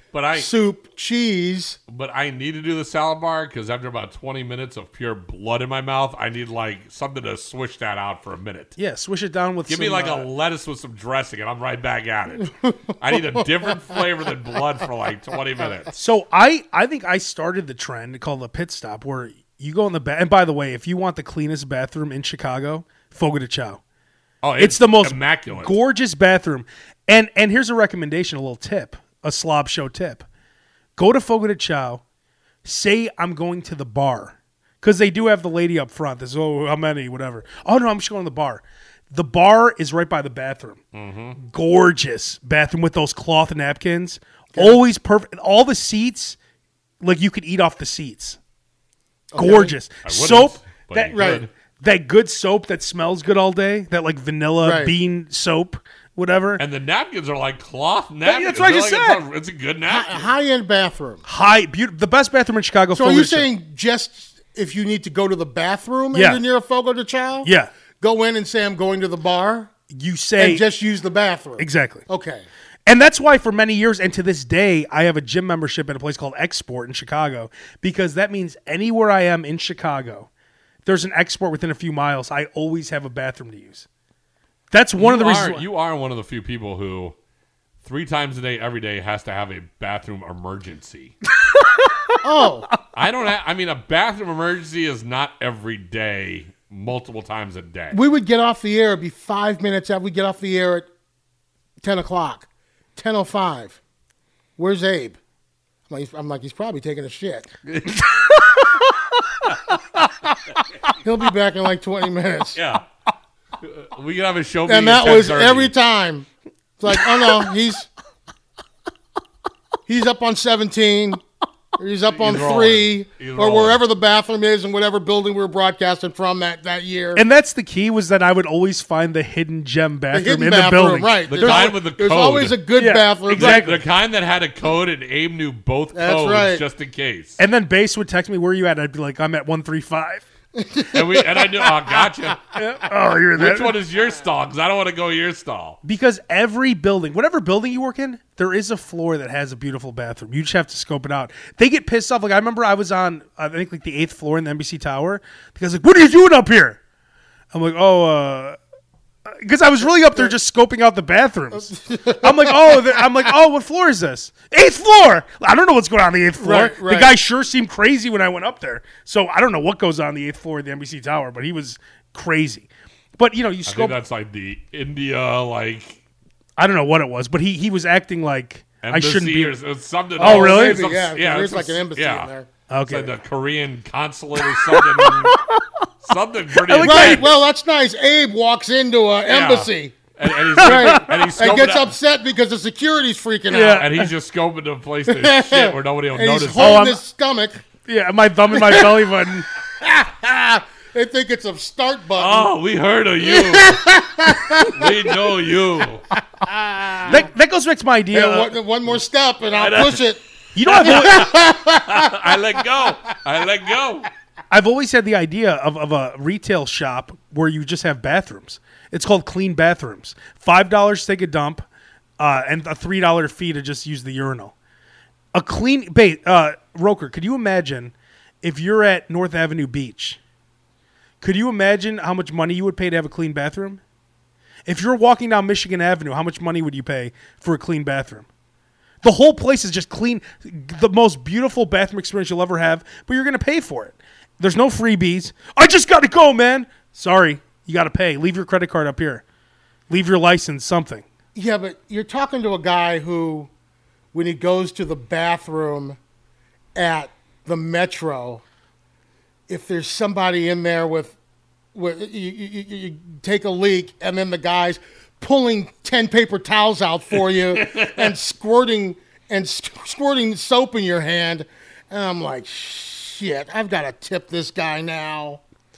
But I soup, cheese. but I need to do the salad bar because after about twenty minutes of pure blood in my mouth, I need like something to swish that out for a minute. Yeah, swish it down with Give some, me like uh, a lettuce with some dressing, and I'm right back at it. I need a different flavor than blood for like 20 minutes. So I I think I started the trend called the pit stop where you go in the bath. And by the way, if you want the cleanest bathroom in Chicago, Fogo de Chao. Oh, it's, It's, the most immaculate. gorgeous bathroom. And and here's a recommendation, a little tip, a slob show tip. Go to Fogo de Chao, say I'm going to the bar. because they do have the lady up front. That's oh how many whatever. Oh no, I'm just going to the bar. The bar is right by the bathroom. Mm-hmm. Gorgeous bathroom with those cloth napkins. Always perfect. All the seats, like you could eat off the seats. Gorgeous Oh, I wouldn't, soap. but That you right. could. That good soap that smells good all day. That like vanilla Right. bean soap, whatever. And the napkins are like cloth napkins. that's what I They're just like said. A, it's a good A napkin. high-end bathroom. High, beautiful. The best bathroom in Chicago. So are full you of shit. saying just if you need to go to the bathroom Yeah. and you're near a Fogo de Chao? Yeah. Go in and say I'm going to the bar you say and just use the bathroom. exactly? Okay. And that's why for many years and to this day, I have a gym membership at a place called Export in Chicago because that means anywhere I am in Chicago, there's an Export within a few miles. I always have a bathroom to use. That's one of the You reasons. are- why- you are one of the few people who three times a day, every day, has to have a bathroom emergency. Oh, I don't. Have, I mean, a bathroom emergency is not every day, multiple times a day. we would get off the air. It'd be five minutes after we get off the air at ten o'clock, ten o five. Where's Abe? I'm like, he's- I'm like he's probably taking a shit. He'll be back in like twenty minutes. yeah, we can have a show. meeting and at that was 10:30. every time. It's like, oh no, he's he's up on seventeen, or he's up on rolling. three, He's or rolling. wherever the bathroom is in whatever building we were broadcasting from that that year. and that's the key was that I would always find the hidden gem bathroom hidden in bathroom, the building. right? The there's guy al- with the there's code. always a good Yeah, bathroom. exactly. The kind that had a code and Abe knew both That's codes right. just in case. And then Base would text me, "Where are you at?" I'd be like, "I'm at one three five. And we and I knew. Oh, gotcha. Oh, you're there. Which one is your stall? Because I don't want to go your stall. Because every building, whatever building you work in, there is a floor that has a beautiful bathroom. You just have to scope it out. They get pissed off. Like I remember I was on I think like the eighth floor in the NBC Tower. The guy's like, "What are you doing up here?" I'm like, "Oh, because I was really up there just scoping out the bathrooms." I'm like, "Oh, the, I'm like, oh, what floor is this? Eighth floor. I don't know what's going on, on the eighth floor. Right, The right. guy sure seemed crazy when I went up there. So I don't know what goes on the eighth floor of the NBC Tower, but he was crazy." But you know, you I think scope. that's like the India like I don't know what it was, but he he was acting like embassy I shouldn't be. or s- it's something. Oh, really? Uh, Maybe, yeah, it's- there's like an embassy yeah. in there. It's Okay. like the Korean consulate or something. something pretty. like insane. Right. Well, that's nice. Abe walks into an Yeah. embassy And, and he's Right. and he's and scoping gets out- upset because the security's freaking Yeah. out, and he's just scoping to a place that shit where nobody will and he's notice. holding Oh, I'm- his stomach. yeah, my thumb in my belly button. They think it's a start button. oh, we heard of you. we know you. That, that goes back to my idea. And one, one more step, and I'll push it. you know, I've always, I let go. I let go. I've always had the idea of, of a retail shop where you just have bathrooms. It's called clean bathrooms. Five dollars to take a dump, uh, and a three dollar fee to just use the urinal. A clean, ba- uh, Roker. Could you imagine if you're at North Avenue Beach? Could you imagine how much money you would pay to have a clean bathroom? If you're walking down Michigan Avenue, how much money would you pay for a clean bathroom? The whole place is just clean, the most beautiful bathroom experience you'll ever have, but you're going to pay for it. There's no freebies. I just got to go, man. Sorry, you got to pay. Leave your credit card up here. Leave your license, something. Yeah, but you're talking to a guy who, when he goes to the bathroom at the metro, if there's somebody in there with, with you, you, you- you take a leak, and then the guy's pulling 10 paper towels out for you and squirting and squ- squirting soap in your hand. And I'm like, shit, I've got to tip this guy now